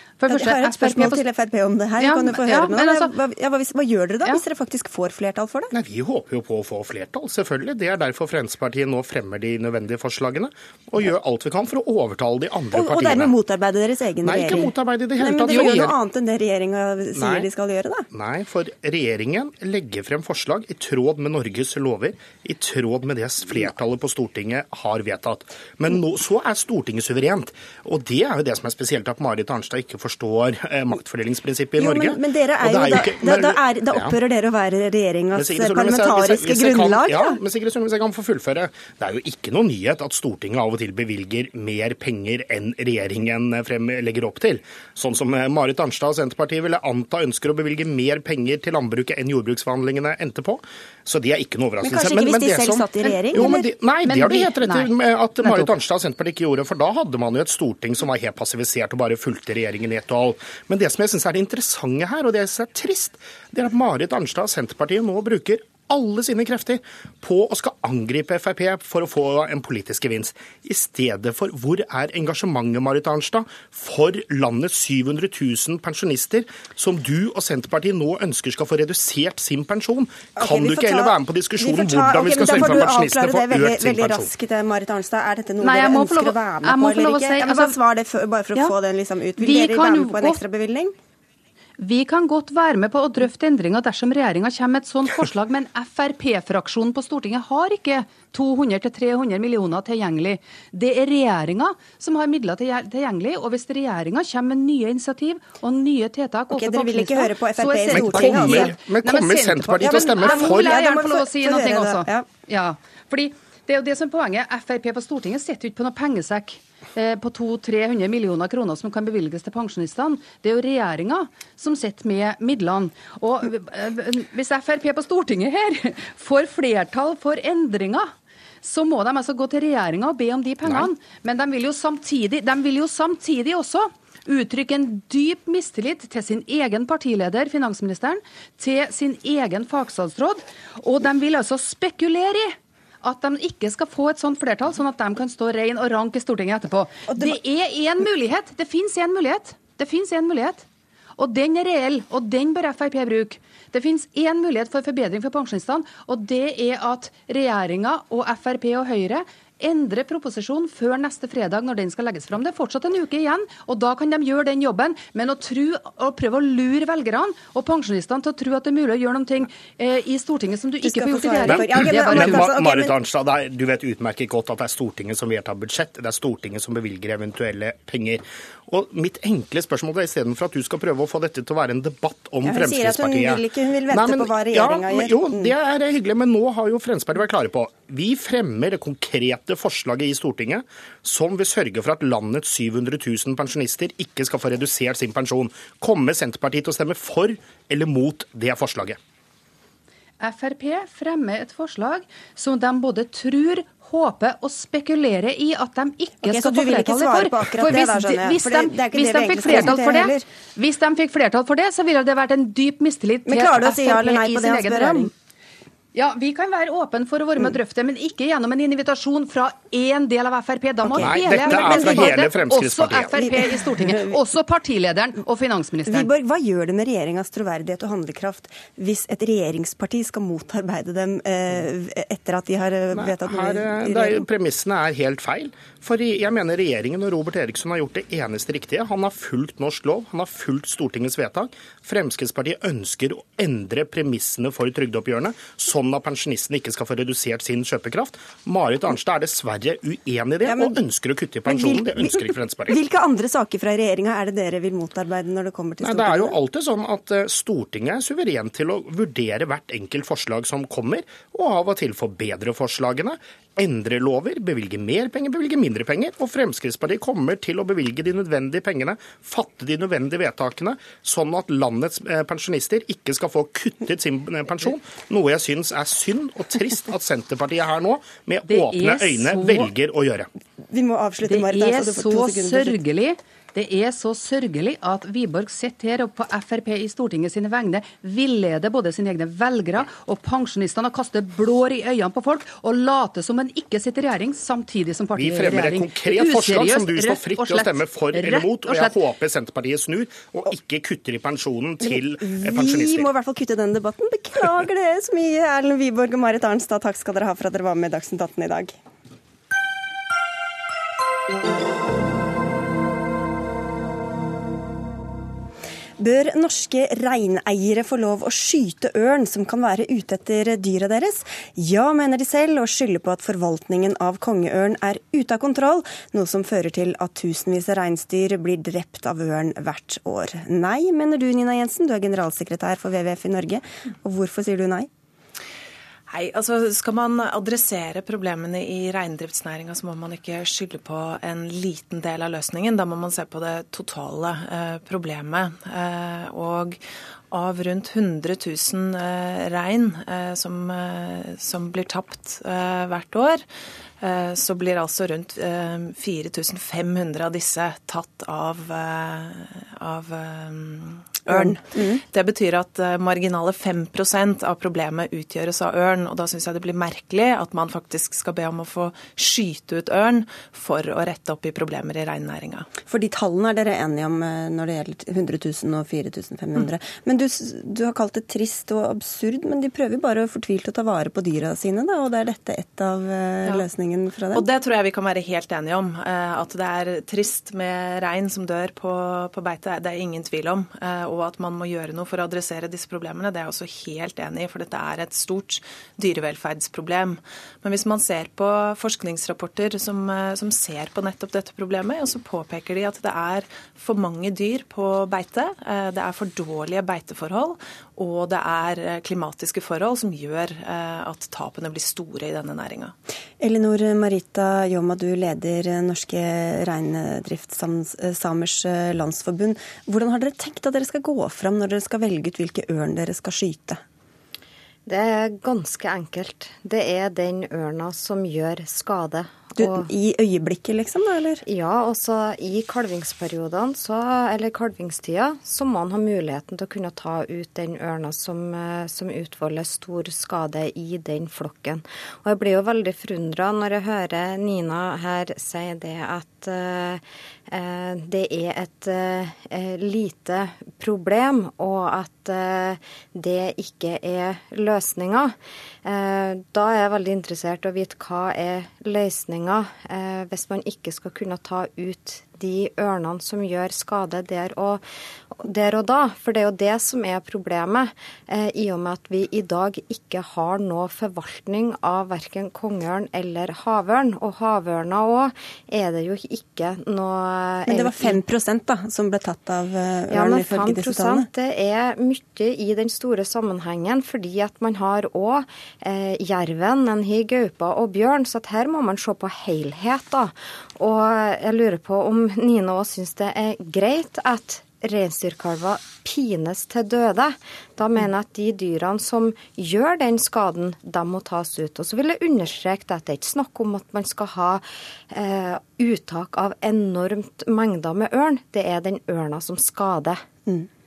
For jeg har et spørsmål til Frp om det her. Ja, kan du få høre ja, med altså, hva, ja, hva, hva, gjør dere da, ja. hvis dere faktisk får flertall for det? Nei, Vi håper jo på å få flertall, selvfølgelig. Det er derfor Fremskrittspartiet nå fremmer de nødvendige forslagene. Og gjør alt vi kan for å overtale de andre og, partiene. Og dermed motarbeide deres egen regjering? Nei, ikke motarbeide i det hele tatt. Men dere gjør noe annet enn det regjeringa sier Nei. de skal gjøre, da? Nei, for regjeringen legger frem forslag i tråd med Norges lover, i tråd med det flertallet på Stortinget har vedtatt. Men nå, så er Stortinget suverent. Og det er jo det som er spesielt at Marit Arnstad ikke forstår eh, maktfordelingsprinsippet i jo, Norge. Men, men dere er jo, er jo ikke, da, da, er, da, opphører ja. dere å være regjeringas parlamentariske grunnlag? Ja, men Sigrid Sund, hvis jeg kan få fullføre. Det er jo ikke noe nyhet at Stortinget av og til bevilger mer penger enn regjeringen frem legger opp til. Sånn som eh, Marit Arnstad og Senterpartiet ville anta ønsker å bevilge mer penger til landbruket enn jordbruksforhandlingene endte på. Så det er ikke noe overraskelse. Men kanskje ikke hvis de selv satt i regjering? Jo, de, nei, det har du helt rett i at Marit Arnstad og Senterpartiet ikke gjorde. For da hadde man jo et storting som var helt passivisert og bare fulgte regjeringen i alt. Men det som jeg syns er det interessante her, og det som er trist, det er at Marit Arnstad og Senterpartiet nå bruker alle sine krefter på å skal angripe Frp for å få en politisk gevinst. I stedet for hvor er engasjementet, Marit Arnstad, for landets 700 000 pensjonister som du og Senterpartiet nå ønsker skal få redusert sin pensjon? Okay, kan du ikke heller være med på diskusjonen ta, hvordan vi skal sørge for at pensjonistene får veldig, økt sin veldig pensjon? Raskt, eh, Marit Arnstad. Er dette noe Nei, dere ønsker å, å være med på eller ikke? Si, altså, svar det for, bare for å ja, få den liksom ut. Vil dere være med på en ekstrabevilgning? Vi kan godt være med på å drøfte endringer dersom regjeringa kommer med et sånt forslag, men Frp-fraksjonen på Stortinget har ikke 200-300 millioner tilgjengelig. Det er regjeringa som har midler tilgjengelig, og hvis regjeringa kommer med nye initiativ og nye tiltak okay, Dere vil ikke høre på Frp i Stortinget? Altså. Men kommer Senterpartiet til å stemme for? Ja, jeg få lov å si noe også. Ja, fordi det er jo det som er poenget. Frp på Stortinget sitter jo ikke på noen pengesekk. Eh, på 200-300 millioner kroner som kan bevilges til pensjonistene. Det er jo regjeringa som sitter med midlene. Og eh, hvis Frp på Stortinget her får flertall for endringer så må de altså gå til regjeringa og be om de pengene. Nei. Men de vil, samtidig, de vil jo samtidig også uttrykke en dyp mistillit til sin egen partileder, finansministeren, til sin egen fagstatsråd. Og de vil altså spekulere i at de ikke skal få et sånt flertall, sånn at de kan stå rein og rank i Stortinget etterpå. Det er én mulighet. Det fins én mulighet. Det fins én mulighet. Og den er reell, og den bør Frp bruke. Det finnes én mulighet for forbedring for pensjonistene, og det er at regjeringa og Frp og Høyre endre proposisjonen før neste fredag når den skal legges fram. Det er fortsatt en uke igjen, og da kan de gjøre den jobben. Men å, tru, å prøve å lure velgerne og pensjonistene til å tro at det er mulig å gjøre noe eh, i Stortinget som du ikke får gjort i regjering Men, men Marit Arnstad, du vet utmerket godt at det er Stortinget som vedtar budsjett. Det er Stortinget som bevilger eventuelle penger. Og mitt enkle spørsmål er istedenfor at du skal prøve å få dette til å være en debatt om ja, hun Fremskrittspartiet Hun sier at hun vil ikke, hun vil vente Nei, men, på hva regjeringa ja, gjør. Jo, det er hyggelig, men nå har jo Fremskrittspartiet vært klare på. Vi fremmer det konkrete forslaget i Stortinget som vil sørge for at landets 700 000 pensjonister ikke skal få redusert sin pensjon. Kommer Senterpartiet til å stemme for eller mot det forslaget? Frp fremmer et forslag som de både tror håper og spekulerer i at de ikke okay, skal få flertall for. For hvis, de, hvis, de, hvis de fikk flertall for det, hvis de fikk flertall for det, så ville det vært en dyp mistillit til Frp i sin egen regjering. Ja, Vi kan være åpne for å være med og drøfte, men ikke gjennom en invitasjon fra én del av Frp. Da må okay. hele, Nei, dette er fra hele. Også Frp i Stortinget. Også partilederen og finansministeren. Viborg, hva gjør det med regjeringas troverdighet og handlekraft hvis et regjeringsparti skal motarbeide dem eh, etter at de har eh, vedtatt noe i regjering? Premissene er helt feil. For jeg mener regjeringen og Robert Eriksson har gjort det eneste riktige. Han har fulgt norsk lov, han har fulgt Stortingets vedtak. Fremskrittspartiet ønsker å endre premissene for trygdeoppgjørene, sånn sånn at pensjonistene ikke skal få redusert sin kjøpekraft. Marit Arnstad er dessverre uenig i det, ja, men, og ønsker å kutte i pensjonen. Det ønsker ikke Fremskrittspartiet. Hvilke andre saker fra regjeringa er det dere vil motarbeide når det kommer til Stortinget? Nei, det er jo alltid sånn at eh, Stortinget er suveren til å vurdere hvert enkelt forslag som kommer, og av og til forbedre forslagene endre lover, bevilge mer penger, bevilge mindre penger. Og Fremskrittspartiet kommer til å bevilge de nødvendige pengene, fatte de nødvendige vedtakene, sånn at landets eh, pensjonister ikke skal få kuttet sin eh, pensjon. Noe jeg syns er synd og trist at Senterpartiet her nå, med åpne øyne, så... velger å gjøre. Vi må avslutte, Marit. Det er så sørgelig det er så sørgelig at Wiborg sitter her og på Frp i Stortinget sine vegne villeder både sine egne velgere og pensjonistene og kaster blår i øynene på folk og later som en ikke sitter i regjering, samtidig som partiet er i regjering. Vi fremmer et konkret forslag som du står fritt til å stemme for eller mot, og jeg håper Senterpartiet snur og ikke kutter i pensjonen til pensjonister. Vi må i hvert fall kutte den debatten. Beklager det så mye, Erlend Wiborg og Marit Arnstad. Takk skal dere ha for at dere var med i Dagsnytt 18 i dag. Bør norske reineiere få lov å skyte ørn som kan være ute etter dyra deres? Ja, mener de selv, og skylder på at forvaltningen av kongeørn er ute av kontroll, noe som fører til at tusenvis av reinsdyr blir drept av ørn hvert år. Nei, mener du Nina Jensen, du er generalsekretær for WWF i Norge. Og hvorfor sier du nei? Nei, altså Skal man adressere problemene i reindriftsnæringa, så må man ikke skylde på en liten del av løsningen. Da må man se på det totale eh, problemet. Eh, og av rundt 100 000 eh, rein eh, som, eh, som, blir tapt eh, hvert år, så blir altså rundt 4500 av disse tatt av, av ørn. Mm. Det betyr at uh, marginale 5% av problemet utgjøres av ørn. og Da syns jeg det blir merkelig at man faktisk skal be om å få skyte ut ørn for å rette opp i problemer i reinnæringa. For de tallene er dere enige om eh, når det gjelder 100 000 og 4500. Mm. Men du, du, har kalt det trist og absurd, men de prøver bare fortvilt å ta vare på dyra sine, da, og det er dette et av uh, ja. løsningen fra dem? Og det tror jeg vi kan være helt enige om. At det er trist med rein som dør på, på beite, det er ingen tvil om. Og at man må gjøre noe for å adressere disse problemene. Det er jeg også helt enig i, for dette er et stort dyrevelferdsproblem. Men hvis man ser på forskningsrapporter som, eh, som ser på nettopp dette problemet, så påpeker de at det er for mange dyr på beite. Eh, det er for dårlige beiteforhold, og det er eh, klimatiske forhold som gjør at tapene blir store i denne næringa. Elinor Marita Jåma, du leder Norske reindriftssamers landsforbund. Hvordan har dere tenkt at dere skal gå fram når dere skal velge ut hvilke ørn dere skal skyte? Det er ganske enkelt. Det er den ørna som gjør skade. Du, I øyeblikket, liksom? eller? Ja, også i kalvingsperiodene, så, eller kalvingstida, så må man ha muligheten til å kunne ta ut den ørna som, eh, som utvolder stor skade i den flokken. Og jeg blir jo veldig forundra når jeg hører Nina her si det at uh, det er et uh, lite problem, og at uh, det ikke er løsninga. Da er jeg veldig interessert i å vite hva er løsninga hvis man ikke skal kunne ta ut de ørnene som gjør skade der og, der og da. For det er jo det som er problemet, eh, i og med at vi i dag ikke har noe forvaltning av verken kongeørn eller havørn. Og havørna òg er det jo ikke noe Men det var 5% da, som ble tatt av ørn, ja, men 5 det er mye i den store sammenhengen, fordi at man har òg eh, jerven, en har gaupa og bjørn. Så her må man se på helhet. da. Og jeg lurer på om Nina òg syns det er greit at reinsdyrkalver pines til døde. Da mener jeg at de dyrene som gjør den skaden, de må tas ut. Og så vil jeg understreke at det er ikke snakk om at man skal ha eh, uttak av enormt mengder med ørn. Det er den ørna som skader. Mm.